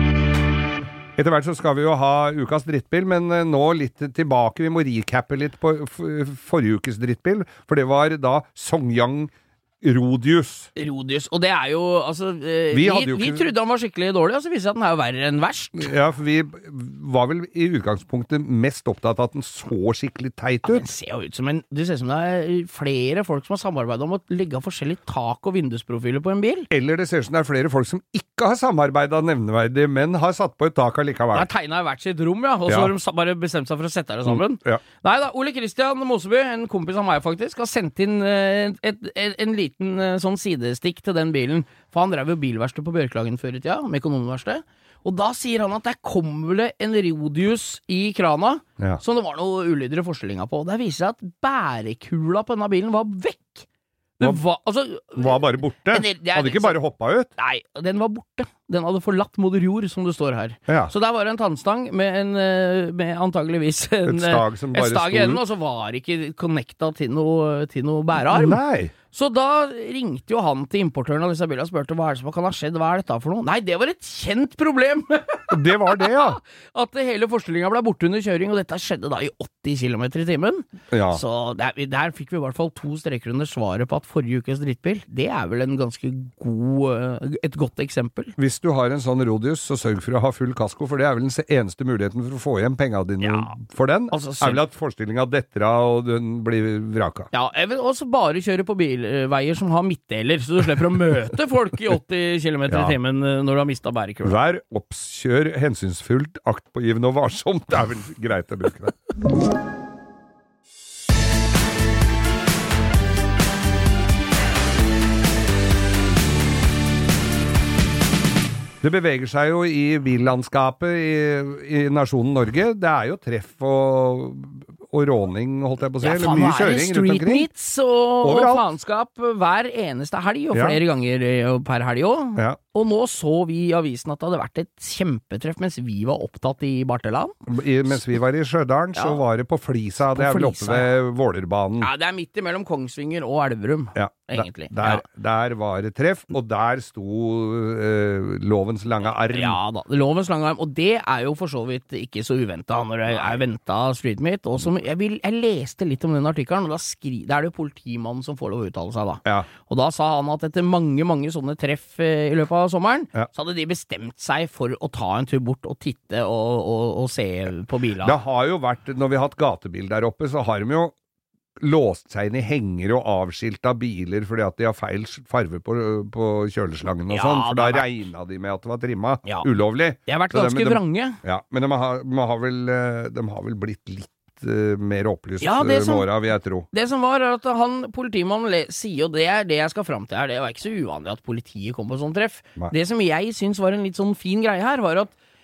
Etter hvert så skal vi jo ha ukas drittbil, men eh, nå litt tilbake. Vi må recappe litt på f forrige ukes drittbil, for det var da Songyang Rodius. Rodius. Og det er jo Altså, eh, Vi vi, hadde jo vi ikke- trodde han var skikkelig dårlig, og så viser det seg at han er jo verre enn verst. Ja, for vi var vel i utgangspunktet mest opptatt av at den så skikkelig teit Den ut. ser jo ut som en Det ser ut som det er flere folk som har samarbeida om å legge av forskjellige tak- og vindusprofiler på en bil. Eller det ser ut som det er flere folk som ikke har samarbeida nevneverdig, men har satt på et tak De allikevel. har tegna i hvert sitt rom, ja, og så Ja. Mm, har de sa- bare bestemt seg for å sette det sammen. Ja. Nei da, Ole Kristian Moseby, en kompis av meg faktisk, har sendt inn eh, et, et, en liten eh, sånn sidestikk til den bilen. For han drev jo bilverksted på Bjørklagen før i tida, med økonomverksted. Og da sier han at der kom vel det en Rodius i krana Ja. som det var noe ulyder i forstillinga på. Der viser det seg at bærekula på denne bilen var vekk! Det Hva- var, altså, Var bare borte. Men det- det er Hadde liksom- ikke bare hoppa ut. Nei, den var borte. Den hadde forlatt moder jord, som det står her. Ja. Så der var det en tannstang med en eh, med antageligvis en, Et eh, stag som bare et stag i enden, sto og så var ikke connecta til noe, til noe bærearm. Nei. Så da ringte jo han til importøren av disse bilene og spurte hva er det som kan ha skjedd, hva er dette for noe? Nei, det var et kjent problem! Det var det, ja. At hele forstillinga ble borte under kjøring, og dette skjedde da i 80 km i timen. ja. Så der, der fikk vi i hvert fall to streker under svaret på at forrige ukes drittbil, det er vel en ganske god eh, Et godt eksempel. Hvis du har en sånn Rodius, så sørg for å ha full kasko, for det er vel den eneste muligheten for å få igjen penga dine Ja. for den. Altså, er vel at forestillinga detter av, og den blir vraka. Ja, jeg vil også bare kjøre på bilveier som har midtdeler, så du slipper å møte folk i 80 km i Ja. timen eh, når du har mista bærekula. Vær obs, kjør hensynsfullt, aktpågivende og varsomt. Det er vel greit å bruke det. Det beveger seg jo i billandskapet i, i nasjonen Norge. Det er jo treff og, og råning, holdt jeg på å si. eller mye nå er det kjøring rundt street omkring. meets og, og Overalt. faenskap hver eneste helg, og Ja. flere ganger eh, per helg òg. Ja. Og nå så vi i avisen at det hadde vært et kjempetreff mens vi var opptatt i Barteland. I, mens vi var i Stjørdal, så Ja. var det på Flisa. På det er vel Flisa, oppe ved Vålerbanen. Ja, det er midt imellom Kongsvinger og Elverum. Mm. Ja, Egentlig, Der, der var det treff, og der sto eh, lovens lange arm. Ja da, lovens lange arm. Og det er jo for så vidt ikke så uventa når det er venta street meet. Og som jeg, vil, jeg leste litt om den artikkelen, og da, skri, da er det jo politimannen som får lov å uttale seg, da. Ja. Og da sa han at etter mange, mange sånne treff eh, i løpet av sommeren, Ja. så hadde de bestemt seg for å ta en tur bort og titte og, og, og se på Det bilene. har jo vært, når vi har hatt gatebil der oppe, så har de jo låst seg inn i hengere og avskilt av biler fordi at de har feil farve på, på kjøleslangen og Ja, sånn, for da det har regna de med at det var trimma. Ja. Ulovlig. De har vært Så det- ganske men de- vrange. Ja, men de har, de har, vel, eh, de har vel blitt litt eh, mer opplyst Ja, det eh, som- med åra, vil jeg tro. Det som var, er at han politimannen le- sier, og det er det jeg skal fram til her, det var ikke så uvanlig at politiet kom på sånn treff. Nei. Det som jeg syns var en litt sånn fin greie her, var at